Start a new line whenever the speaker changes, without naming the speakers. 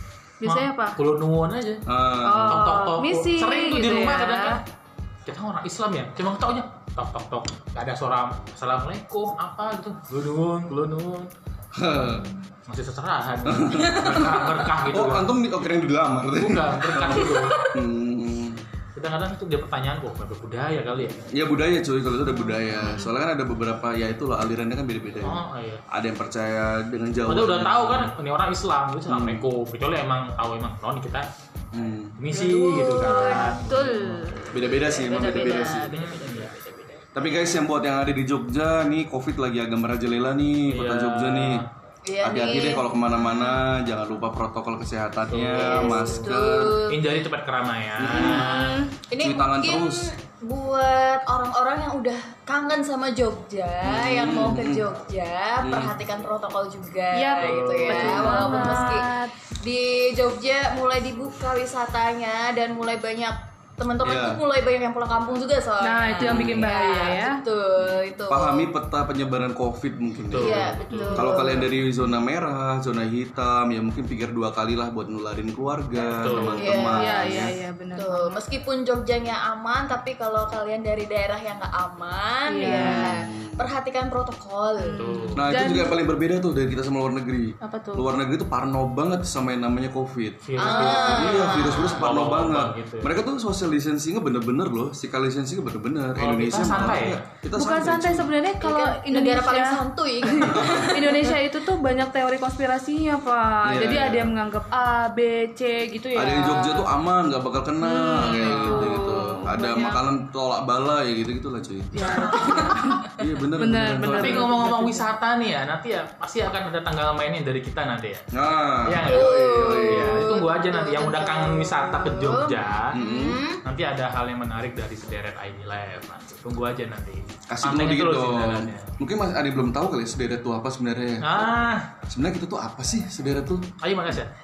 Biasanya apa?
Kulo nuwun aja.
Ah,
Tok tok tok.
Oh, misi,
Sering tuh di
gitu
rumah
ya.
kadang kan kita orang Islam ya, cuma taunya tok tok tok. Gak ada suara assalamualaikum apa gitu. Kulo nuwun, kulo nuwun. Masih seserahan. berkah, berkah gitu.
oh,
loh.
antum di, oh, keren dilamar deh.
Bukan, berkah gitu.
Hmm.
Kadang-kadang itu dia pertanyaan kok, kenapa budaya kali ya?
Ya budaya cuy, kalau itu ada budaya. Soalnya kan ada beberapa, ya itulah alirannya kan beda-beda. ya.
Oh iya.
Ada yang percaya dengan Jawa.
Padahal udah tahu kan ini orang Islam, gitu assalamualaikum. Kecuali emang tahu emang non kita
Hmm.
misi gitu kan.
Betul.
Beda-beda sih, emang beda-beda sih. Tapi guys yang buat yang ada di Jogja nih, covid lagi agak merajalela nih, kota
Iya.
Jogja nih.
Iya
hati-hati
nih.
deh kalau kemana-mana jangan lupa protokol kesehatannya
Iya.
Yes,
masker
betul.
Hindari tempat keramaian.
Ini
Cuci tangan
mungkin
terus.
buat orang-orang yang udah kangen sama Jogja,
Hmm.
yang mau ke Jogja, perhatikan protokol juga
Yap,
gitu
Iya, betul
ya. Walaupun
banget.
meski di Jogja mulai dibuka wisatanya dan mulai banyak teman-teman
Iya.
tuh mulai banyak yang pulang kampung juga soalnya. Iya,
Nah, itu yang bikin bahaya ya.
Betul, itu.
pahami peta penyebaran covid mungkin
Betul.
Iya, betul.
Kalau kalian dari zona merah, zona hitam, ya mungkin pikir dua kali lah buat nularin keluarga,
Betul.
teman-teman.
Iya, iya, iya, benar.
Tuh, meskipun Jogjanya aman, tapi kalau kalian dari daerah yang nggak aman,
Iya.
ya perhatikan protokol.
Tuh.
Nah itu
Dan-
juga yang paling berbeda tuh dari kita sama luar negeri.
Apa tuh?
Luar negeri tuh parno banget sama yang namanya covid.
Virus
Ah.
Iya virus-virus parno
Wabah-wabah
banget.
gitu ya.
Mereka tuh social distancingnya bener-bener loh, physical distancingnya bener-bener.
Kalau
Indonesia
kita
malah
santai ya?
enggak. Kita
Bukan santai
cuy.
sebenarnya kalau
Kan
Indonesia
negara paling santuy kan?
Indonesia itu tuh banyak teori konspirasinya, Pak.
Iya,
Jadi
iya.
ada yang menganggap A, B, C gitu ya. Hmm.
Ada di Jogja tuh aman, nggak bakal kena kayak gitu gitu. Ada makanan tolak bala ya gitu gitulah cuy.
Ya.
Iya
Bener,
bener beneran
bener.
tolak
Tapi
bala.
ngomong-ngomong wisata nih ya, nanti ya pasti akan ada tanggal mainnya dari kita nanti ya.
Nah,
Iya nggak? Iya, tunggu aja nanti yang udah kangen wisata ke Jogja.
Mm-hmm.
Nanti ada hal yang menarik dari sederet ID Live. Nanti tunggu aja nanti.
kasih tahu
Pantengin
dikit
terus
dong.
jalannya.
Mungkin mas ada yang belum tahu kali ya, sederet tuh apa sebenarnya.
Ah,
Sebenarnya kita tuh apa sih sederet tuh?
ayo makasih. ya.